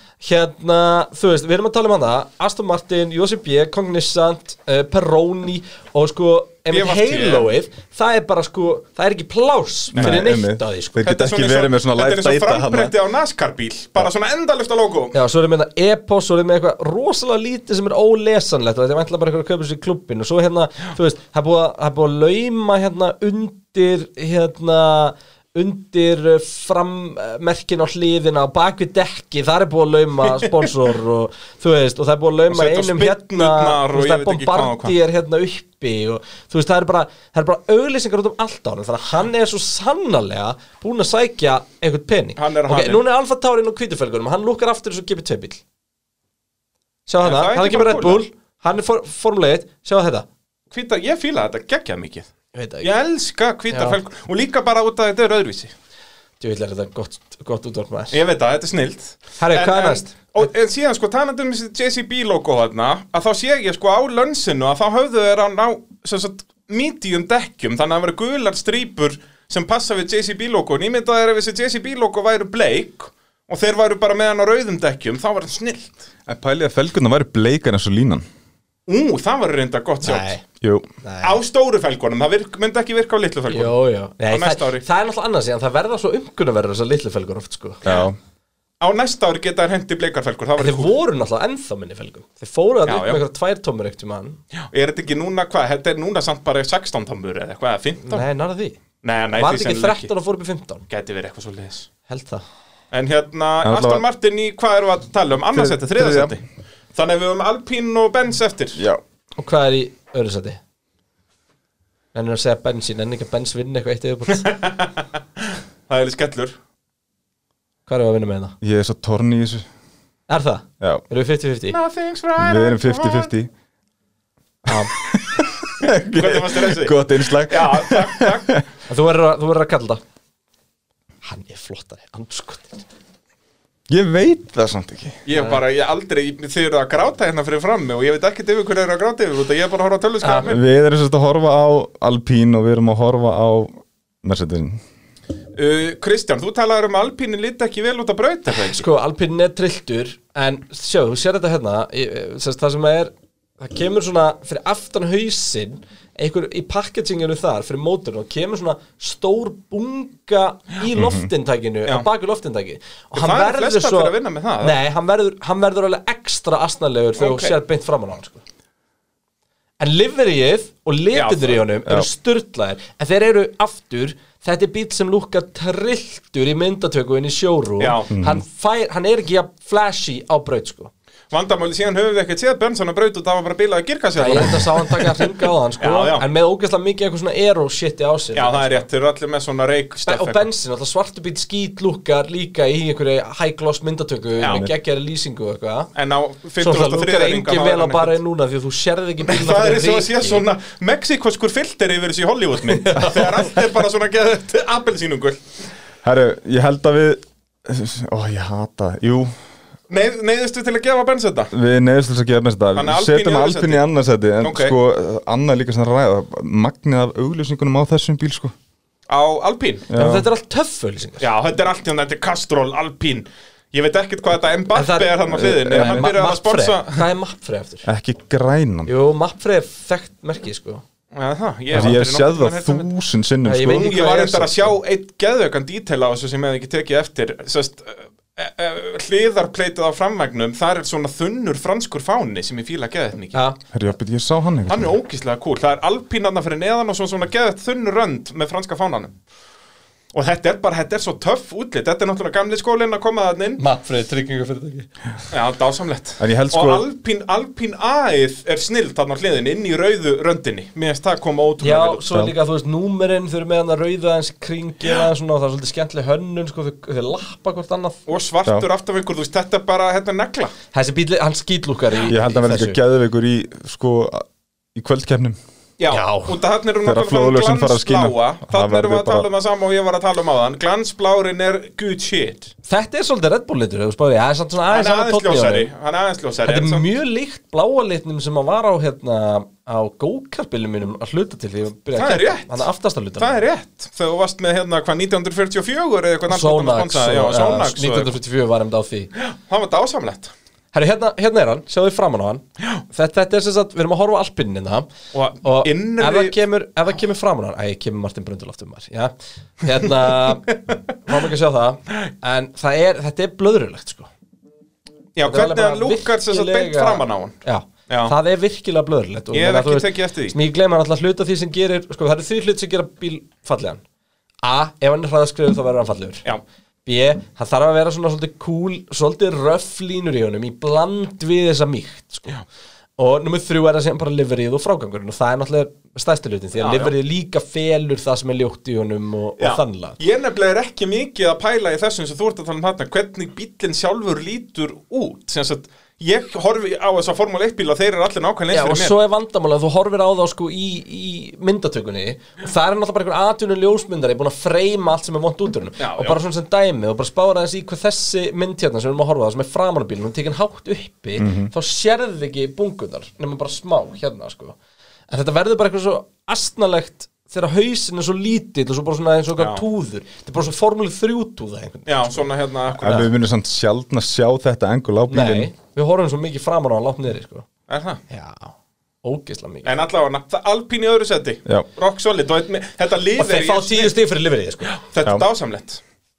Hérna, þú veist, við erum að tala um hann það Aston Martin, Josip B, Cognizant uh, Peroni og sko einmitt BFT. Haloið það er bara sko, það er ekki pláss fyrir einmitt. neitt að því sko Þeir geta er ekki eins og- verið með svona þetta er live eins og data hana. frambreytti á NASCAR bíl Bara svona endalust á logo Já, svo erum við með þetta e-post, svo erum við með eitthvað rosalega lítið sem er ólesanlegt og þetta er vantlega bara eitthvað að kaupa sér í klubbin og svo hérna, þú veist, það er búið að, það er búið að lauma hérna undir hérna undir uh, frammerkin á hliðina og bak við dekki, þar er búið að lauma sponsor og þú veist, og það er búið að lauma Og setja einum hérna, spyrnurnar og þú veist, ég það er veit ekki hvað og hvað. bombardier hérna uppi og þú veist, það er bara, það er bara auglýsingar út um allt á hann, þannig að hann er svo sannarlega búin að sækja einhvern pening Hann er Ok, haninn. núna er Alfa Taurin og hvítufelgurum Hann lukkar aftur þessu GP2 bíl Sjá það hana, er ekki hann er ekki með bara Red kúla. Bull Hann er for, formulegið, sjá þetta Hvítar, ég fíla þetta geggjað mikið Ég veit það Ég ekki, elska hvítar Já. felgur Og líka bara út að þetta er öðruvísi ég vil er þetta gott, gott útvarp maður Ég veit það, þetta er snilt Herri, hvað er næst? Og, en síðan sko, talandi um þessi JCB logo þarna Að þá sé ég sko á lönsinu Að þá höfðu þeir að ná sem sagt, medium dekkjum Þannig að það verið gular strípur Sem passa við JCB logoin Ég mynda þeir ef þessi JCB logo væru bleik Og þeir væru bara með hann á rauðum dekkjum Þá var það snilt En pælið að felgurna væri bleikar eins og línan Ú, það var reynda gott Nei, sjátt Jú nei Á stóru felgunum, það virk, myndi ekki virka á litlu Jó, felgunum jó nei, Á það, næsta það er ári. náttúrulega annars síðan Það verða svo umkunnaverður þessar litlu felgur oft sko Já Á næsta ári geta þær hendi bleikar felgur Það var Þeir voru náttúrulega ennþá minni felgum Þeir fóru að Já, upp með já. einhverja tvær tómur eitt um hann Er þetta ekki núna, hvað, þetta er núna samt bara 16 tammur eða eitthvað, eða 15? Nei, nara því Nei, nei, Var þetta ekki því sennilega 13 og fóru upp í 15? Gæti verið eitthvað svo leiðis Held það En hérna, En Aston allavega- Martin í hvað erum við að tala um? Þrið- Annarsætti, þriðja. þriðarsætti Þannig að við höfum Alpine og Benz eftir Já Og hvað er í öðru sæti? Ennur að segja bensín, enn ekki að bens vinna eitthvað eitt yfirbúrt Það er skellur Hvað erum við að vinna með það? Ég er svo torn í þessu Er það? Já Erum við 50-50? Nothing's right Við erum 50-50 Já. Hvernig fannst þér þessi? Gott innslag Já, takk, takk En Þú verður að, þú verður að kalla það Hann er flottari, anskotin Ég veit það samt ekki Ég bara, ég aldrei, þið eru að gráta hérna fyrir frammi Og ég veit ekkert yfir hverju eru að gráta yfir út af Ég er bara að horfa á tölvuskapin Við erum sérst að horfa á Alpín og við erum að horfa á Mercedesin uh, Kristján, þú talaður um að Alpine líti ekki vel út að brauta það Sko, Alpinn er trilltur En sjá, þú sér þetta hérna ég- sérst, Það sem er, það kemur svona Fyrir aftan hausinn Einhver í packaginginu þar, fyrir móturinn Og kemur svona stór bunga Í loftindækinu, Mhm. Já. á baku loftindæki Og Það eru flestar fyrir að vinna með það, eða? Nei, hann verður, hann verður alveg ekstra asnalegur Þegar Ok. þú sér beint framan á hann, sko En liveríið og litinur í Já, honum eru styrlaðir En þeir eru aftur Þetta er bíl sem lúkar trilltur í myndatöku inn í sjóru Já. Mhm. hann, fær, hann er ekki að flashy á braut sko Vandamáli síðan höfum við ekkert séð Benson að braut og það var bara bílaði Það ég kirkasjálf held að sá hann taka hringa á hann sko Já, já. En með ógeðslega mikið eitthvað svona aero shiti á sig Já, það er rétt, þeir eru allir með svona reik Be- Og bensin, alltaf svartu bíl skít lúkar líka í einhverju high gloss myndatöku Já. Með geggjari lýsingu og eitthvað En á Svo 53. það lúkar ringa engin þá er vel á hann bara ekkert- núna Því að þú sérði ekki bíl Það er eins og að sé svona mexikoskur filter yfir þessu í Hollywood mynd Þegar allt er bara svona geðið appelsínungul Herru, ég held að við Ó, ég hata það Jú, Nei, Neiðustu til að gefa Benz þetta Við neðumst þess að gefa mest þetta Þannig Við Alpine í setjum öðru Alpine sæti. í annarsæti En Ok. sko, annað er líka svona ræða Magnið af auglýsingunum á þessum bíl sko Á Alpine En þetta er allt töffölsingar Já, þetta er allt hérna, þetta er Castrol, Alpine Ég veit ekkert hvað þetta En það Mbappe er- er hann á hliðinni Nei, Hann Ma- byrjaði að Mapfre. sponsa Hvað er Mapfre eftir? Ekki grænan Jú, Mapfre er þekkt merki sko Já, það, ég hef aldrei Þessi ég hef séð nokkurn tímann það heyrt um þetta. þúsund sinnum Nei, ég sko veit- Ég Hvað var er reyndar það? að sjá eitt geðveikan dítel á þessu sem ég hef ekki tekið eftir Sest, uh, uh, hliðarpleitið á framvagnum þar er svona þunnur franskur fáni sem ég fíla geðið mikið Já, Herru, ég, ég sá hann Hann einhvern er ógíslega cool, það er alpínarna fyrir neðan og svo svona geðið þunnur rönd með franska fánanum Og þetta er bara, þetta er svo töff útlit, þetta er náttúrulega gamli skólinn að koma þann inn Mapfrið tryggingafyrirtæki Já, dásamlegt En ég held Og sko- alpín, alpín aðið er snild þarna á hliðinni inn í rauðu röndinni Mér finnst það koma Já, ótrúlega vel út. svo er líka, þú veist, númerinn þau eru með hann að rauða hans kringina svona, og það er svolítið skemmtileg hönnun, sko, þau, þau lappa hvort annað Og svartur aftafingur, þú veist, þetta er bara, þetta er negla Þessi bíl, hann skýtlúkar í Ég held að í vera þessu. ekki geðveikur í sko Í kvöldkeppnum Já, Já. út af þannig erum við Þegar að tala um flóðljósin fara að skína. glansbláa Það Þannig erum við verður að tala bara- um að sama og ég var að tala um áðan Glansblárin er good shit Þetta er svolítið Red Bull litur, ef þú spáðir, það er samt svona Hann aðeins er annar aðeins tónn í ljósari honum. Hann er aðeins ljósari Þetta en er samt- mjög líkt bláa litnum sem að var á hérna á gókartbílum mínum að hluta til því að byrja Það að er rétt. Þannig aftast að hluta Það er rétt Þegar þú varst með hérna hvað 1944 eða eitthvað Sonax sponsa, og, já, já, Sonax og eitthvað. 1944 var einmitt á því Það var dásamlegt Herru, hérna, hérna er hann, sjáðu þið framan á hann þetta, þetta er sem sagt, við erum að horfa á alpinnin hérna Og og innri- ef, það kemur, ef það kemur framan á hann Æ, kemur Martin Brunduloftum maður Já, hérna, fáum ekki að sjá það En það er, þetta er blöðrulegt sko Já, Þetta er alveg hvernig hann bara lúkar sem sagt beint virkilega- framan á hann Já, Já. það er virkilega blöðrulegt og Ég meina, hef þú ekki veist, tekið eftir því sem Ég gleyma alltaf hluta því sem gerir Sko, það eru því hlut sem gera bíl fallegan A, ef hann er hraðaskriður þá verður hann fallegur Já, B, það þarf að vera svona svolítið cool, svolítið röff línur í honum í bland við þessa mýkt sko. og nummið þrjú er það sem bara liverið og frágangurinn og það er náttúrulega stærsti hlutin því að Já, já. liverið líka felur það sem er ljótt í honum og, já. og þannlega Ég nefnilega er ekki mikið að pæla í þessum sem þú ert að tala um þarna Hvernig bíllinn sjálfur lítur út Sem sagt, ég horfi á þessa Formule 1 bíla Þeir eru allir nákvæmlega Já, og eins fyrir mér svo er vandamál að þú horfir á þá sko í, í myndatökunni og það er náttúrulega bara einhver atvinnum ljósmyndari búin að freyma allt sem er vont út úr hennum Já, og já. bara svona sem dæmi og bara spára aðeins í hvað þessi mynd hérna sem við erum að horfa á sem er framan á bílunum og tekin hátt uppi Mhm. þá sérði ekki bungunar nema bara smá hérna sko en þetta verður bara eitthvað svo astnalegt þegar hausin er svo lítill og svo bara svona eins og eitthvað Já. túður þetta er bara svo formúli þrjútúða einhvern Já, svona hérna akkurat. En við munum samt sjaldna sjá þetta engul á bílinn Nei, við horfum svo mikið framan á hann látt niður sko. Er það? Já, ógeisla mikið En allavega, Alpín í öðru seti Já. Rock solid, og þetta- þetta Og lifir þeir fá í- tíu stig fyrir liverið sko. Þetta Já. er dásamlegt